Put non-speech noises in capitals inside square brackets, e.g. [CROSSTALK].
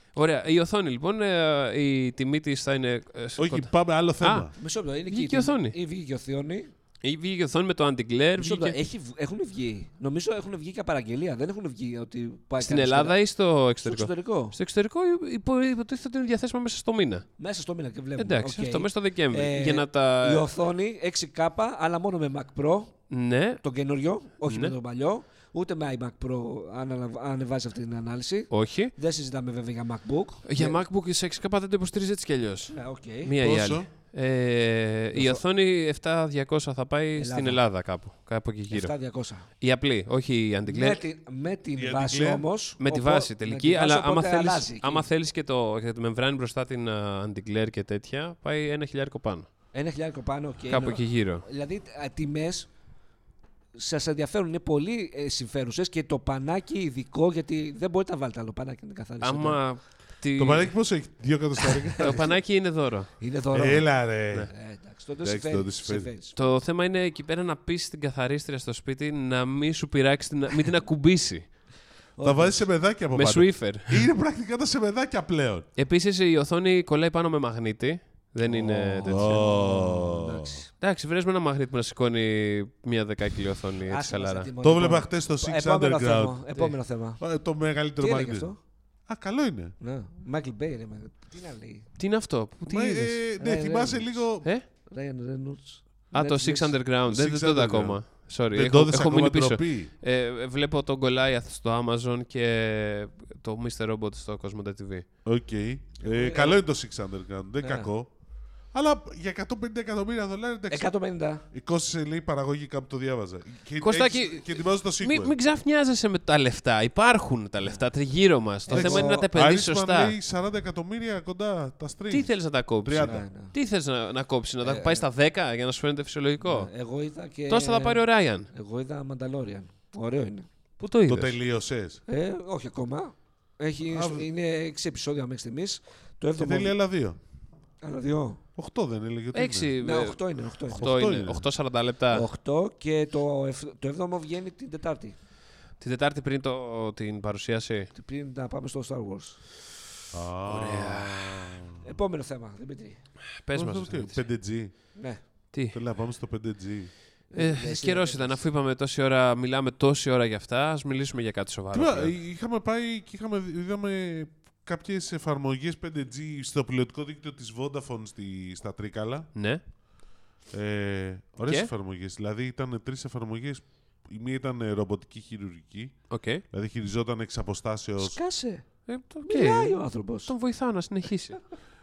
Ωραία, η οθόνη λοιπόν, ε, η τιμή της θα είναι... ε, Όχι, κοντά. πάμε άλλο θέμα. Μισό λεπτό, είναι Βγήκε και η οθόνη. Ή βγήκε η οθόνη. Ε, Βγήκε η οθόνη με το anti-glare. Μισό Ε, βγήκε- λεπτό, έχει, έχουν βγει. Νομίζω έχουν βγει και απαραγγελία. Δεν έχουν βγει ότι πάει Στην κανείς Ελλάδα κατά- ή στο Στο εξωτερικό. εξωτερικό. Στο εξωτερικό υπο- υποτίθεται ότι είναι διαθέσιμα μέσα στο μήνα. Μέσα στο μήνα και βλέπουμε. Εντάξει, Ε, Οκ. αυτό μέσα στο Δεκέμβρη. Ε, για να τα. Η οθόνη 6K, αλλά μόνο με Mac Pro, Ναι, τον καινούριο, όχι Ναι. με τον παλιό, ούτε με iMac Pro, αν αναλα- αν ανεβάζει αυτή την ανάλυση. όχι. Δεν συζητάμε βέβαια για MacBook. Για Ε, MacBook σε 6K δεν το υποστηρίζει έτσι κι αλλιώ. Ναι, οκ. Μία ή πόσο? άλλη. Ε, η Πόσο? οθόνη 7200 θα πάει στην Ελλάδα κάπου. Κάπου εκεί γύρω. 7200. Η απλή, όχι η Anticlair. Με, Με, την, με την Η βάση Anticlair. όμω. τη βάση τελική, αλλά άμα θέλεις, άμα θέλει. θέλεις και, το, και τη μεμβράνη μπροστά την α, Anticlair και τέτοια, πάει ένα χιλιάρικο πάνω. Ένα χιλιάρικο πάνω. οκ, Κάπου είναι- εκεί γύρω. Δηλαδή τιμέ σα ενδιαφέρουν, είναι πολύ συμφέρουσε και το πανάκι ειδικό, γιατί δεν μπορείτε να βάλετε άλλο πανάκι να την καθαρίσετε. Άμα. τη- Το πανάκι πόσο έχει, δύο κατοστάρικα. [LAUGHS] το πανάκι είναι δώρο. Είναι δωρεάν. Έλα ρε. Ναι. Ε, εντάξει, τότε Εντάξει, σε φέρνει. τότε σε σε φέρνει. φέρνει. Το θέμα είναι εκεί πέρα να πει την καθαρίστρια στο σπίτι να μην σου πειράξει, την- μην την ακουμπήσει. Θα βάζει σεμεδάκια από με πάνω. Swiffer. Είναι πρακτικά τα σεμεδάκια πλέον. Επίση η οθόνη κολλάει πάνω με μαγνήτη. Δεν είναι τέτοια. Ω. Εντάξει. Εντάξει, βρες με ένα μαγνήτη που να σηκώνει μια δεκάκιλη οθόνη Άσε έτσι μας ε, χαλαρά. να τιμωρηθούμε. Το έβλεπα χθε στο Six Επόμενο Underground. θέμα. Επόμενο θέμα. Ε, Το μεγαλύτερο Τι έλεγε μαγνήτη. αυτό. Α, καλό είναι. Ναι. Μάικλ Μπέι, ρε. μα, Τι να λέει. Τι είναι αυτό, που- τι Μα, ε, είδες. Ναι, Ε, θυμάσαι Reynolds. λίγο. Ε? Ryan Reynolds. Α, το Netflix. Six Underground. Six Δεν δεν το είδα Underground. ακόμα. Sorry, Δεν έχω, το δεις έχω μείνει ακόμα πίσω. ντροπή. Ε, βλέπω τον Goliath στο Amazon και το Mr. Robot στο Cosmoda TV. Οκ. Ε, καλό είναι το Six Underground, δεν Ναι. κακό. Αλλά για 150 εκατομμύρια δολάρια εντάξει. 150. Η κόστησε λέει παραγωγή κάπου το διάβαζα. Και, Κωστάκη, έχεις- και ετοιμάζω το sequel. Μην, μην ξαφνιάζεσαι με τα λεφτά. Υπάρχουν τα λεφτά τριγύρω μα. Το Εντάξει. θέμα είναι να τα Ο επενδύσει Irishman σωστά. λέει 40 εκατομμύρια κοντά τα streams. Τι θέλει να τα κόψει. 30. Ναι, ναι. Τι θε να, να κόψει, να Ε, Ναι. τα πάει στα 10 για να σου φαίνεται φυσιολογικό. Εγώ είδα και. Τόσα θα πάρει ο Ράιαν. Εγώ είδα Μανταλόριαν. Ωραίο είναι. Πού το Το είδε. τελείωσε. Ε, όχι ακόμα. Έχει, Αύριο. είναι 6 επεισόδια μέχρι στιγμή. Το Και 7ο. θέλει άλλα δύο. Άλλα δύο. 8 δεν έλεγε ότι είναι. Έξι. Ναι, ε, 8 είναι. 8 είναι. οκτώ Οκτώ είναι. είναι. 8-40 λεπτά. 8 και το, εφ- το 7ο βγαίνει την Τετάρτη. Την Τετάρτη πριν το, την παρουσίαση. Πριν να πάμε στο Star Wars. Α, Επόμενο θέμα, Δημήτρη. Πε αυτό μα. τι, 5G. Ναι. Τι. Θέλω να πάμε στο 5G. Ε, Λες, καιρό είναι ήταν, αφού είπαμε τόση ώρα, μιλάμε τόση ώρα για αυτά, α μιλήσουμε για κάτι Τι σοβαρό. είπα, πλέον. είχαμε πάει και είχαμε, είδαμε κάποιες εφαρμογές 5G στο πιλωτικό δίκτυο της Vodafone στη, στα Τρίκαλα. Ναι. Ε, ωραίες Και? εφαρμογές. Δηλαδή ήταν τρεις εφαρμογές. Η μία ήταν ε, ρομποτική χειρουργική. Οκ. Δηλαδή χειριζόταν εξ αποστάσεως. Σκάσε. Ε, το- οκ. Μιλάει ο άνθρωπο. Τον βοηθάω να συνεχίσει.